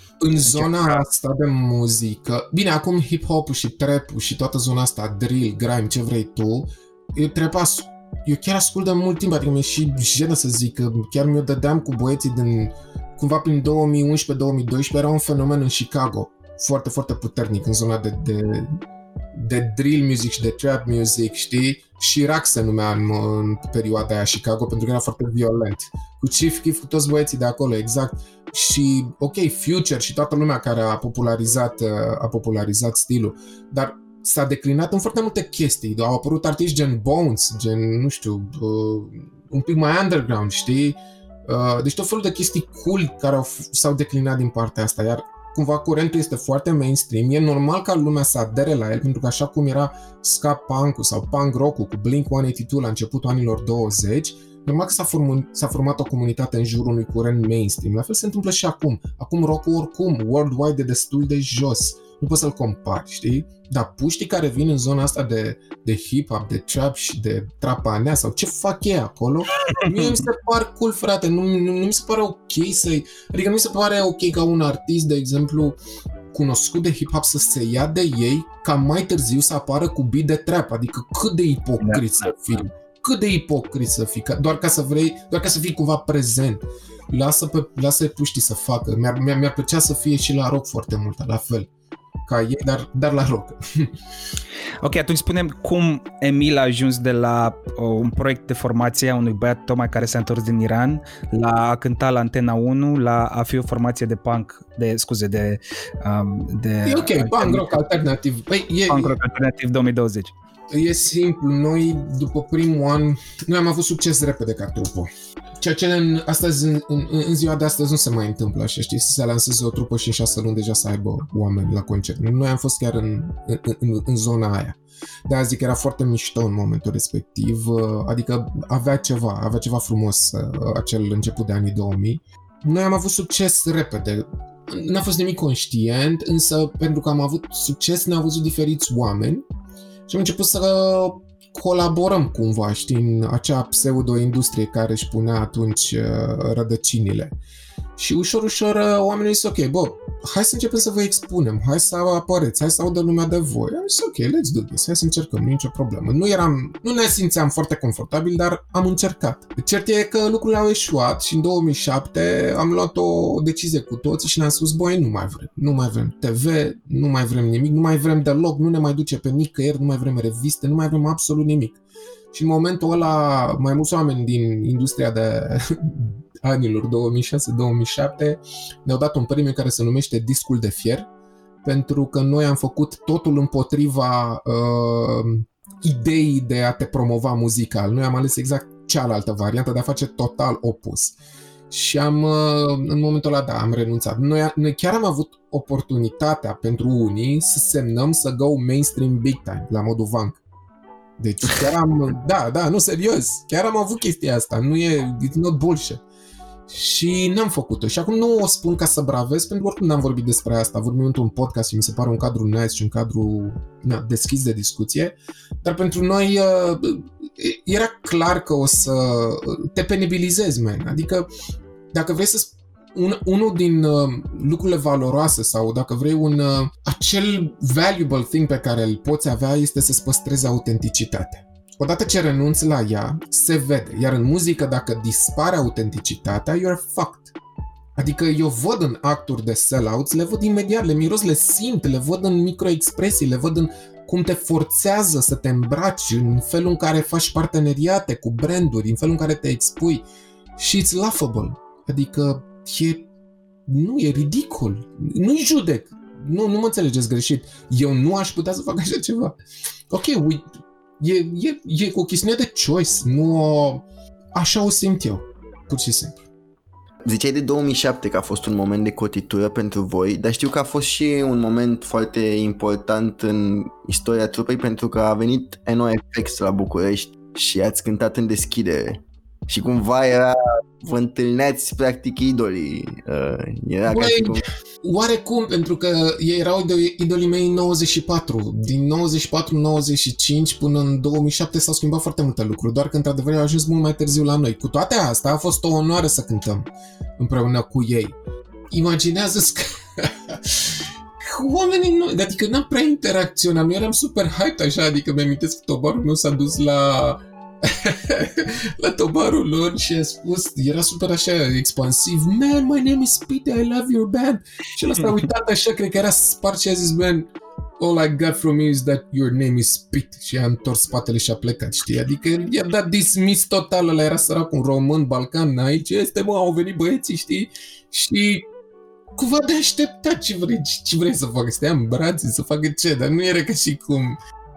În zona Încerca- asta de muzică, bine, acum hip-hop-ul și trap-ul și toată zona asta, drill, grime, ce vrei tu, eu trap as- eu chiar ascult de mult timp, adică mi-e și jenă să zic că chiar mi-o dădeam cu băieții din, cumva prin 2011-2012 era un fenomen în Chicago, foarte, foarte puternic în zona de, de, de drill music și de trap music, știi? Și Rack se numea în, în perioada aia Chicago pentru că era foarte violent. Cu Chief Keef, cu toți băieții de acolo, exact. Și, ok, Future și toată lumea care a popularizat, uh, a popularizat stilul, dar s-a declinat în foarte multe chestii. Au apărut artiști gen Bones, gen, nu știu, uh, un pic mai underground, știi? Uh, deci tot felul de chestii cool care au, f- s-au declinat din partea asta, iar cumva curentul este foarte mainstream, e normal ca lumea să adere la el, pentru că așa cum era ska punk sau punk rock-ul cu Blink-182 la începutul anilor 20, normal că s-a, form- s-a format o comunitate în jurul unui curent mainstream. La fel se întâmplă și acum. Acum rock oricum, worldwide, e destul de jos. Nu poți să-l compari, știi? Dar puștii care vin în zona asta de, de hip-hop, de trap și de trapanea sau ce fac ei acolo, mie mi se par cool, frate. Nu, nu, nu mi se pare ok să Adică nu mi se pare ok ca un artist, de exemplu, cunoscut de hip-hop să se ia de ei ca mai târziu să apară cu beat de trap. Adică cât de ipocrit să fii. Cât de ipocrit să fii, ca- doar ca să vrei, doar ca să fii cumva prezent. Lasă pe, lasă puștii să facă. Mi-ar, mi-ar, mi-ar plăcea să fie și la rock foarte mult, la fel. Ca ei, dar, dar la rock. Ok, atunci spunem cum Emil a ajuns de la uh, un proiect de formație a unui băiat tocmai care s-a întors din Iran la a cânta la Antena 1, la a fi o formație de punk, de scuze, de... Um, de E ok, punk rock alternativ. Păi, e, Punk rock alternativ 2020. E simplu, noi după primul an, noi am avut succes repede ca trupă. Ceea ce în, astăzi, în, în, în ziua de astăzi nu se mai întâmplă așa, știi, să se lanseze o trupă și în șase luni deja să aibă oameni la concert. Noi am fost chiar în, în, în, în zona aia. De aia zic că era foarte mișto în momentul respectiv, adică avea ceva, avea ceva frumos uh, acel început de anii 2000. Noi am avut succes repede. n-a fost nimic conștient, însă pentru că am avut succes ne-au văzut diferiți oameni și am început să colaborăm cumva, știi, în acea pseudo-industrie care își punea atunci uh, rădăcinile. Și ușor, ușor uh, oamenii zis, ok, bă, hai să începem să vă expunem, hai să apăreți, hai să audă lumea de voi. Am zis, ok, let's do this, hai să încercăm, nu e nicio problemă. Nu eram, nu ne simțeam foarte confortabil, dar am încercat. Cert e că lucrurile au eșuat și în 2007 am luat o decizie cu toții și ne-am spus, băi, nu mai vrem, nu mai vrem TV, nu mai vrem nimic, nu mai vrem deloc, nu ne mai duce pe nicăieri, nu mai vrem reviste, nu mai vrem absolut nimic. Și în momentul ăla, mai mulți oameni din industria de anilor 2006-2007 ne-au dat un premiu care se numește Discul de Fier, pentru că noi am făcut totul împotriva uh, ideii de a te promova muzical. Noi am ales exact cealaltă variantă de a face total opus. Și am, uh, în momentul ăla, da, am renunțat. Noi, noi chiar am avut oportunitatea pentru unii să semnăm să go mainstream big time, la modul Vank. Deci chiar am, da, da, nu serios, chiar am avut chestia asta, nu e, it's not bullshit. Și n-am făcut-o. Și acum nu o spun ca să bravez, pentru că oricum n-am vorbit despre asta. Vorbim într-un podcast și mi se pare un cadru nice și un cadru na, deschis de discuție. Dar pentru noi uh, era clar că o să te penibilizezi, man. Adică dacă vrei să un, unul din uh, lucrurile valoroase sau dacă vrei un uh, acel valuable thing pe care îl poți avea este să-ți păstrezi autenticitatea. Odată ce renunți la ea, se vede. Iar în muzică, dacă dispare autenticitatea, you're fucked. Adică eu văd în acturi de sellouts, le văd imediat, le miros, le simt, le văd în microexpresii, le văd în cum te forțează să te îmbraci, în felul în care faci parteneriate cu branduri, în felul în care te expui. Și it's laughable. Adică e, nu, e ridicol. Nu-i judec. Nu, nu mă înțelegeți greșit. Eu nu aș putea să fac așa ceva. Ok, we, E, e, e o chestiune de choice, nu o... Așa o simt eu, pur și simplu. Ziceai de 2007 că a fost un moment de cotitură pentru voi, dar știu că a fost și un moment foarte important în istoria trupei pentru că a venit NoFX la București și ați cântat în deschidere. Și cumva era, vă întâlneați practic idolii. Uh, era Băi, ca și cum... oarecum, pentru că ei erau idolii mei în 94. Din 94-95 până în 2007 s-au schimbat foarte multe lucruri, doar că într-adevăr au ajuns mult mai târziu la noi. Cu toate astea a fost o onoare să cântăm împreună cu ei. Imaginează-ți că oamenii nu, adică n-am prea interacționat, nu eram super hype așa, adică mi-am că Tobarul nu s-a dus la la tobarul lor și a spus, era super așa expansiv, man, my name is Peter, I love your band. Și el a uitat așa, cred că era spart și a zis, man, all I got from you is that your name is Pete și a întors spatele și a plecat, știi? Adică i-a dat dismiss total, ăla era sărac un român, balcan, aici este, mă, au venit băieții, știi? Și cumva de așteptat ce vrei, ce vrei să facă, să te ia în brațe, să facă ce, dar nu era ca și cum